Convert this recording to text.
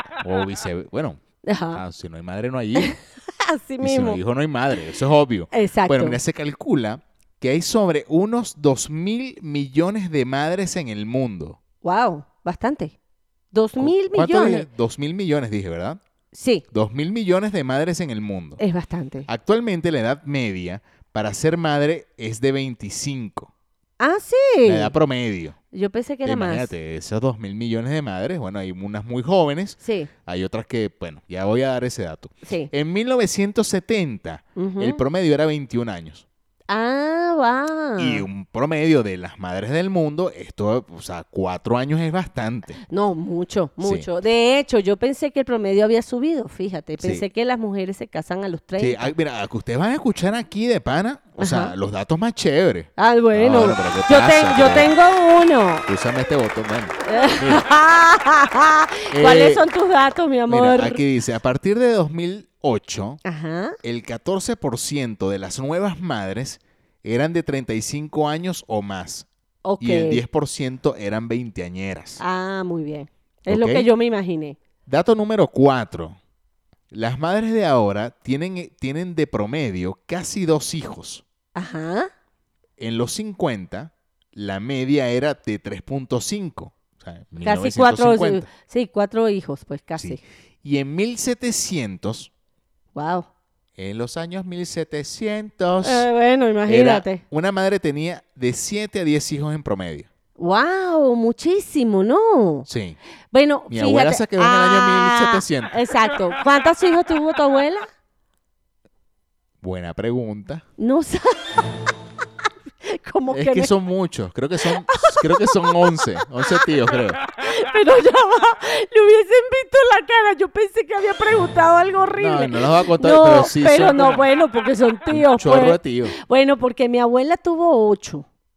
O vice, bueno, Ajá. ah, si no hay madre no hay hijo, Así y si no mismo. hay hijo no hay madre, eso es obvio. Exacto. Bueno, mira, se calcula que hay sobre unos 2 mil millones de madres en el mundo. Wow, bastante. Dos mil ¿Cuánto dije? millones. 2 mil millones dije, ¿verdad? Sí, 2 mil millones de madres en el mundo. es bastante. Ah, Actualmente la edad media para ser madre es de 25. Ah, La sí. edad promedio. Yo pensé que era más. Imagínate, esos 2 mil millones de madres, bueno, hay unas muy jóvenes, Sí, hay otras que, bueno, ya voy a dar ese dato. sí. En 1970, Ujú. el promedio era 21 años. Ah, va. Y un promedio de las madres del mundo, esto, o sea, 4 años es bastante. No, mucho, Sí. mucho. De hecho, yo pensé que el promedio había subido, fíjate. Sí. Pensé que las mujeres se casan a los Sí, 30. ah, mira, que ustedes van a escuchar aquí de pana, o sea, Ajá. los datos más chéveres. Ah, bueno. No, no, pero ¿qué yo, pasa, ten- yo pero- tengo uno. Úsame este botón, bueno. ¿Cuáles son tus datos, mi amor? Eh, Mira, aquí dice, a partir de 2008, Ajá. el 14% de las nuevas madres eran de 35 años o más. Ok. Y el 10% eran veinteañeras. Ah, muy bien. Es lo Ok. que yo me imaginé. Dato número 4. Las madres de ahora tienen, tienen de promedio casi dos hijos. Ajá. En los 50, la media era de 3.5. o sea, Casi cuatro, 1950. sí, cuatro hijos, pues casi. Sí. Y en 1700, Wow. en los años 1700, Eh, bueno, Era- imagínate. una madre tenía de 7 a 10 hijos en promedio. Wow, muchísimo, ¿no? Sí. Bueno, Mi fíjate. Ah, abuela se quedó en el año 1700. Exacto. ¿Cuántos hijos tuvo tu abuela? Buena pregunta. No sé. como Es que, que me- son muchos, creo que son, creo que son 11, 11 tíos, creo. Pero ya va, le hubiesen visto la cara. Yo pensé que había preguntado algo horrible. no los voy a contar, No, pero sí son- no, bueno, porque son tíos. Un chorro pues. de tíos. Bueno, porque mi abuela tuvo ocho.